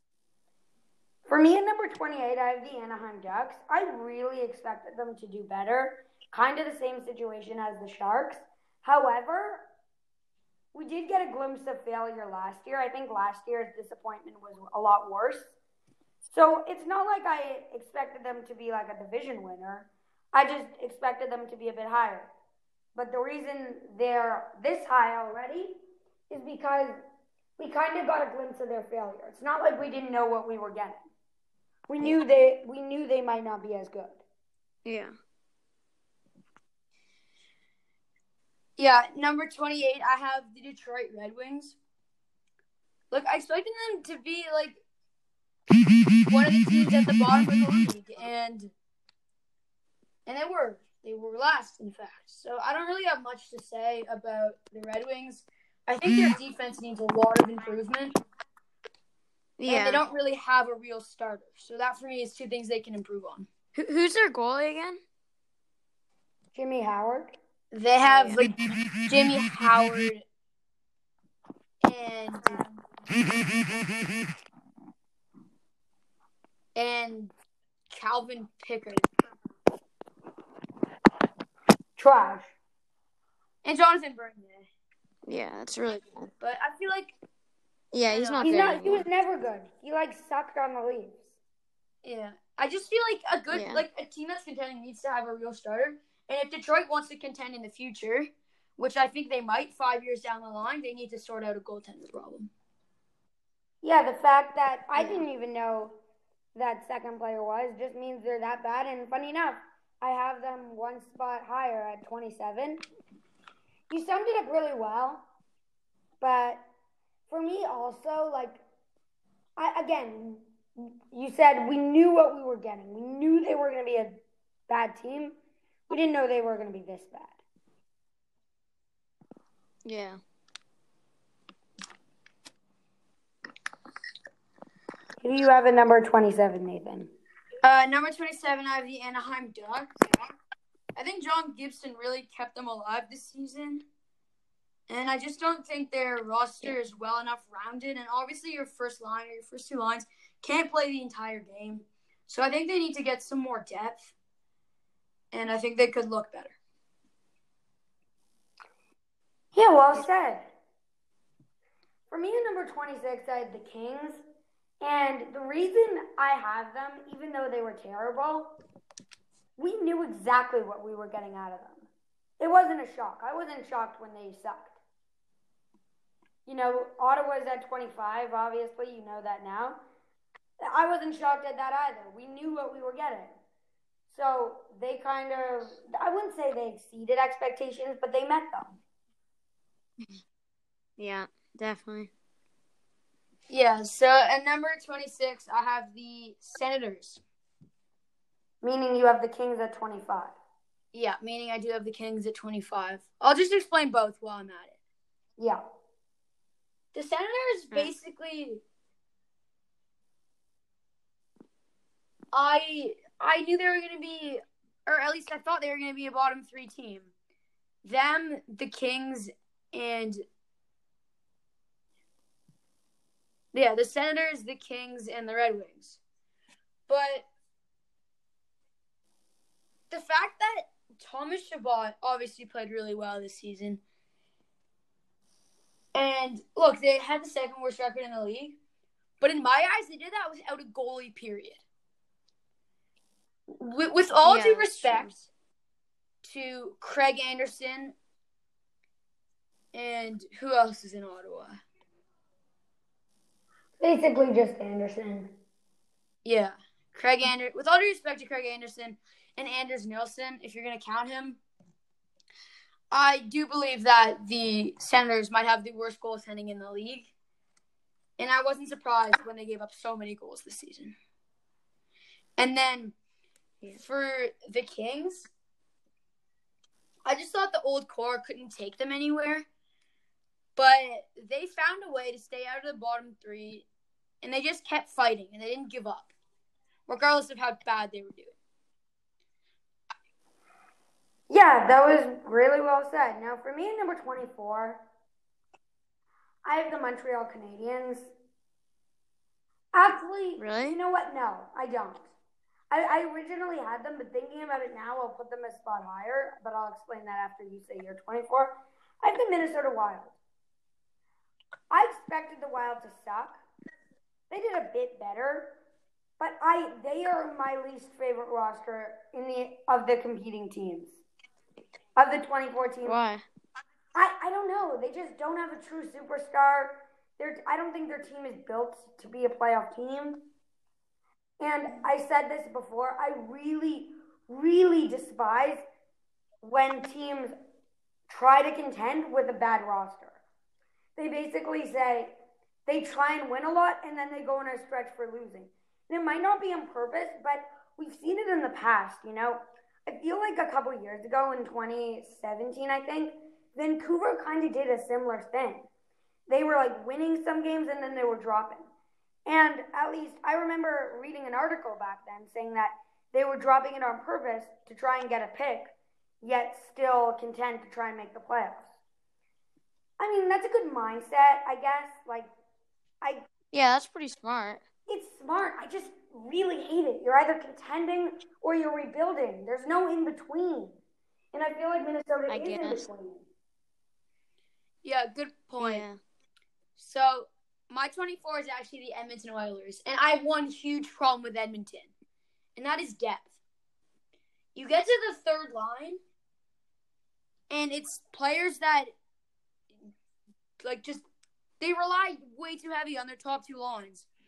For me, at number 28, I have the Anaheim Ducks. I really expected them to do better. Kind of the same situation as the Sharks. However, we did get a glimpse of failure last year. I think last year's disappointment was a lot worse. So it's not like I expected them to be like a division winner. I just expected them to be a bit higher. But the reason they're this high already is because we kind of got a glimpse of their failure. It's not like we didn't know what we were getting. We knew they we knew they might not be as good. Yeah. Yeah, number 28, I have the Detroit Red Wings. Look, I expected them to be like one of the teams at the bottom of the league, and and they were. They were last, in fact. So I don't really have much to say about the Red Wings. I think their defense needs a lot of improvement, and Yeah. they don't really have a real starter. So that for me is two things they can improve on. Who, who's their goalie again? Jimmy Howard. They have oh, yeah. like Jimmy Howard and and Calvin Pickard Trash. and Jonathan Bernier. Yeah, that's really good. But I feel like Yeah, he's not He's good. not he was never good. He like sucked on the Leafs. yeah, I just feel like a good Yeah. like a team that's contending needs to have a real starter. And if Detroit wants to contend in the future, which I think they might five years down the line, they need to sort out a goaltender problem. Yeah, the fact that I Yeah. didn't even know that second player was just means they're that bad. And funny enough, I have them one spot higher at 27. You summed it up really well, but for me also, like, I again, you said we knew what we were getting. We knew they were going to be a bad team. We didn't know they were going to be this bad. Yeah. Do you have at number 27, Nathan? Uh, number 27, I have the Anaheim Ducks. I think John Gibson really kept them alive this season. And I just don't think their roster is well enough rounded. And obviously, your first line or your first two lines can't play the entire game. So I think they need to get some more depth. And I think they could look better. Yeah, well said. For me, at number 26, I had the Kings. And the reason I have them, even though they were terrible, we knew exactly what we were getting out of them. It wasn't a shock. I wasn't shocked when they sucked. You know, Ottawa's at 25, obviously, you know that now. I wasn't shocked at that either. We knew what we were getting. So they kind of, I wouldn't say they exceeded expectations, but they met them. Yeah, definitely. Yeah, so at number 26, I have the Senators. Meaning you have the Kings at 25. Yeah, meaning I do have the Kings at 25. I'll just explain both while I'm at it. Yeah. The Senators Right. basically I I knew they were going to be or at least I thought they were going to be a bottom 3 team. Them, the Kings and Yeah, the Senators, the Kings and the Red Wings. But the fact that Thomas Chabot obviously played really well this season. And look, they had the second worst record in the league. But in my eyes, they did that without a goalie, period. With, with all Yeah, due respect to Craig Anderson and who else is in Ottawa? Basically just Anderson. Yeah. Craig Anderson. With all due respect to Craig Anderson and Anders Nilsson, if you're going to count him, I do believe that the Senators might have the worst goaltending in the league. And I wasn't surprised when they gave up so many goals this season. And then for the Kings, I just thought the old core couldn't take them anywhere. But they found a way to stay out of the bottom three, and they just kept fighting, and they didn't give up, regardless of how bad they were doing. Yeah, that was really well said. Now, for me number 24, I have the Montreal Canadiens. Actually, Really? you know what? No, I don't. I, I originally had them, but thinking about it now, I'll put them a spot higher, but I'll explain that after you say you're 24. I have the Minnesota Wild. I expected the Wild to suck. They did a bit better, but I they are my least favorite roster in the of the competing teams of the 2014. Why? I, I don't know. They just don't have a true superstar. They're, I don't think their team is built to be a playoff team. And I said this before. I really, really despise when teams try to contend with a bad roster. They basically say they try and win a lot and then they go on a stretch for losing. And it might not be on purpose, but we've seen it in the past, you know. I feel like a couple years ago in 2017, I think, Vancouver kind of did a similar thing. They were like winning some games and then they were dropping. And at least I remember reading an article back then saying that they were dropping it on purpose to try and get a pick, yet still content to try and make the playoffs. I mean, that's a good mindset, I guess. Like, I Yeah, that's pretty smart. it's smart. I just really hate it. You're either contending or you're rebuilding. There's no in between. And I feel like Minnesota I is in between. Yeah, good point. Yeah. So my 24 is actually the Edmonton Oilers, and I have one huge problem with Edmonton, and that is depth. You get to the third line, and it's players that like just they rely way too heavy on their top two lines,